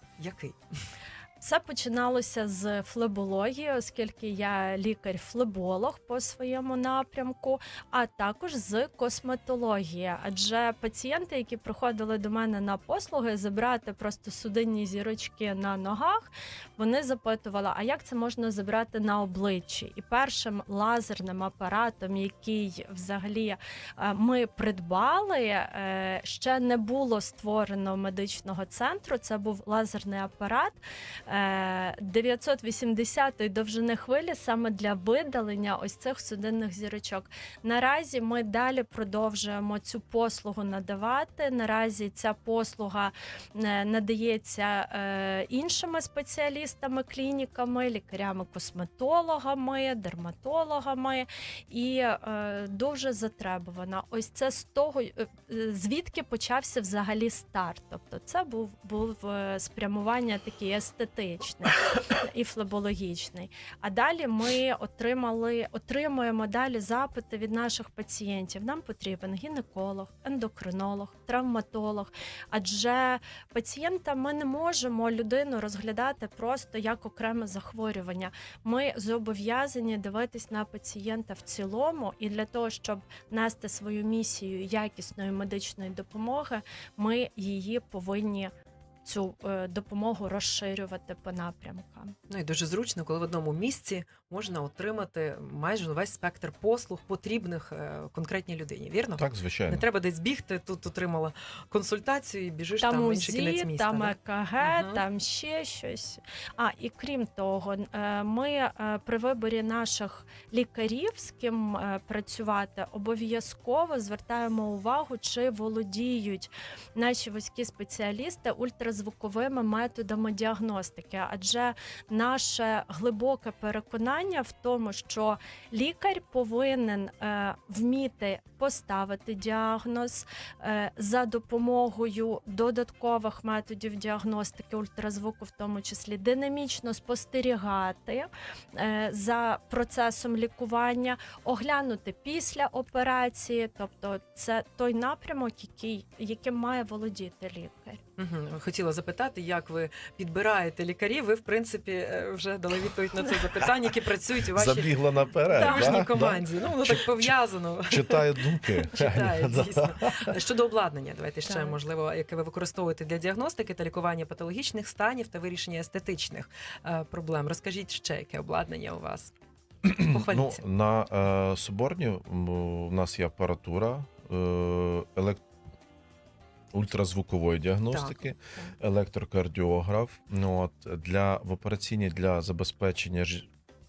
який? Все починалося з флебології, оскільки я лікар-флеболог по своєму напрямку, а також з косметології. Адже пацієнти, які приходили до мене на послуги, забрати просто судинні зірочки на ногах, вони запитували, а як це можна забрати на обличчі? І першим лазерним апаратом, який взагалі е, ми придбали, е, ще не було створено медичного центру. Це був лазерний апарат. Е, 980 довжини хвилі саме для видалення ось цих судинних зірочок. Наразі ми далі продовжуємо цю послугу надавати. Наразі ця послуга е, надається е, іншими спеціалістами, клініками, лікарями-косметологами, дерматологами і е, дуже затребувана. Ось це з того, е, е, звідки почався взагалі старт. Тобто, це був був е, спрямування такі естетичні естетичний і флебологічний. А далі ми отримали, отримуємо далі запити від наших пацієнтів. Нам потрібен гінеколог, ендокринолог, травматолог. Адже пацієнта ми не можемо людину розглядати просто як окреме захворювання. Ми зобов'язані дивитись на пацієнта в цілому, і для того, щоб нести свою місію якісної медичної допомоги, ми її повинні цю е, допомогу розширювати по напрямкам. Ну і дуже зручно, коли в одному місці можна отримати майже весь спектр послуг, потрібних е, конкретній людині. Вірно? Так, звичайно. Не треба десь бігти, тут отримала консультацію і біжиш там, Там в інший кінець УЗІ, міста. там? ЕКГ, Ага. там ще щось. А і крім того, е, ми е, при виборі наших лікарів, з ким е, працювати, обов'язково звертаємо увагу, чи володіють наші вузькі спеціалісти ультразвуковими методами діагностики. Адже наше глибоке переконання в тому, що лікар повинен е, вміти поставити діагноз е, за допомогою додаткових методів діагностики ультразвуку, в тому числі динамічно спостерігати е, за процесом лікування, оглянути після операції, тобто це той напрямок, який яким має володіти лікар. Хотіла запитати, як ви підбираєте лікарів. Ви, в принципі, е, вже дали відповідь на це запитання, які працюють у вашій Забігла наперед. тамошній да? команді. Ну, воно так пов'язано. Читає думки. Читає, Да. дійсно. Щодо обладнання, давайте ще Так. можливо, яке ви використовуєте для діагностики та лікування патологічних станів та вирішення естетичних е, проблем. Розкажіть ще, яке обладнання у вас? Ну, на е, Соборні у нас є апаратура е, елек... ультразвукової діагностики, електрокардіограф. Ну, от, для, в операційній для забезпечення ж...